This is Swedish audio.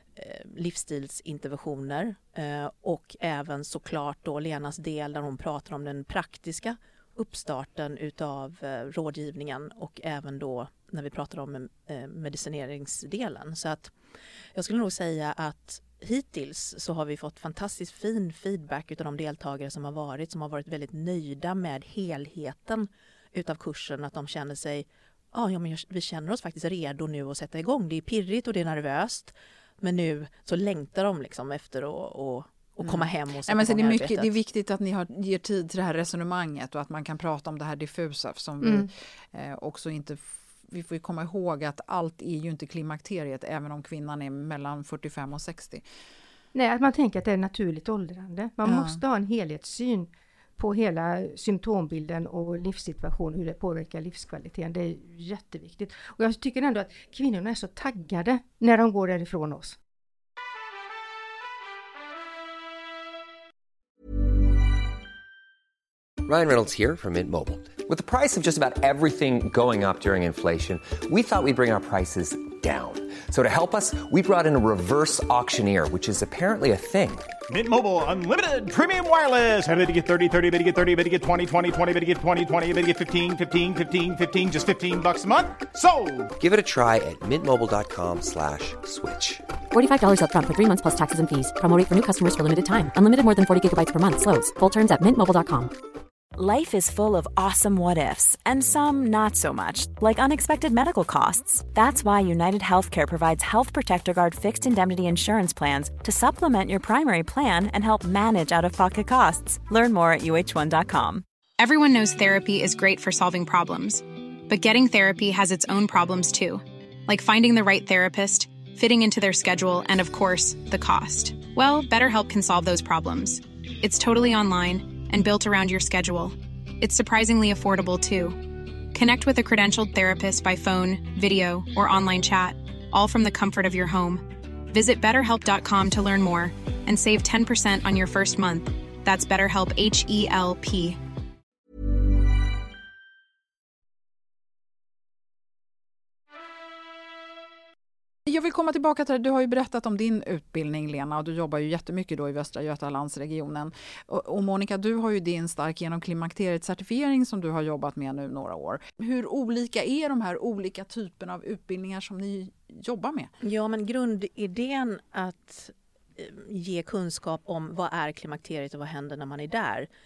eh, livsstilsinterventioner eh, och även såklart då Lenas del där hon pratar om den praktiska uppstarten utav eh, rådgivningen och även då när vi pratar om medicineringsdelen. Så att jag skulle nog säga att hittills så har vi fått fantastiskt fin feedback utav de deltagare som har varit, som har varit väldigt nöjda med helheten utav kursen, att de känner sig, ah, ja men vi känner oss faktiskt redo nu att sätta igång. Det är pirrigt och det är nervöst, men nu så längtar de liksom efter att och, och komma mm. hem och sätta ja, men så det, är mycket, det är viktigt att ni har, ger tid till det här resonemanget och att man kan prata om det här diffusa som mm. vi eh, också inte vi får komma ihåg att allt är ju inte klimakteriet även om kvinnan är mellan 45 och 60. Nej, att man tänker att det är naturligt åldrande. Man ja. måste ha en helhetssyn på hela symptombilden och livssituationen, hur det påverkar livskvaliteten. Det är jätteviktigt. Och jag tycker ändå att kvinnorna är så taggade när de går därifrån oss. Ryan Reynolds here from Mint Mobile. With the price of just about everything going up during inflation, we thought we'd bring our prices down. So to help us, we brought in a reverse auctioneer, which is apparently a thing. Mint Mobile unlimited premium wireless. Have to get 30, 30, bit to get 30, bit to get 20, 20, 20, bit to get 20, 20, bit to get 15, 15, 15, 15 just 15 bucks a month. So, Give it a try at mintmobile.com/switch. slash $45 up front for 3 months plus taxes and fees. Promo for new customers for limited time. Unlimited more than 40 gigabytes per month slows. Full terms at mintmobile.com. Life is full of awesome what ifs, and some not so much, like unexpected medical costs. That's why United Healthcare provides Health Protector Guard fixed indemnity insurance plans to supplement your primary plan and help manage out of pocket costs. Learn more at uh1.com. Everyone knows therapy is great for solving problems, but getting therapy has its own problems too, like finding the right therapist, fitting into their schedule, and of course, the cost. Well, BetterHelp can solve those problems. It's totally online and built around your schedule. It's surprisingly affordable too. Connect with a credentialed therapist by phone, video, or online chat, all from the comfort of your home. Visit betterhelp.com to learn more and save 10% on your first month. That's BetterHelp H E L P. Jag vill komma tillbaka till det. Du har ju berättat om din utbildning Lena och du jobbar ju jättemycket då i Västra Götalandsregionen. Och, och Monica, du har ju din Stark genom klimakteriet certifiering som du har jobbat med nu några år. Hur olika är de här olika typerna av utbildningar som ni jobbar med? Ja, men grundidén att eh, ge kunskap om vad är klimakteriet och vad händer när man är där,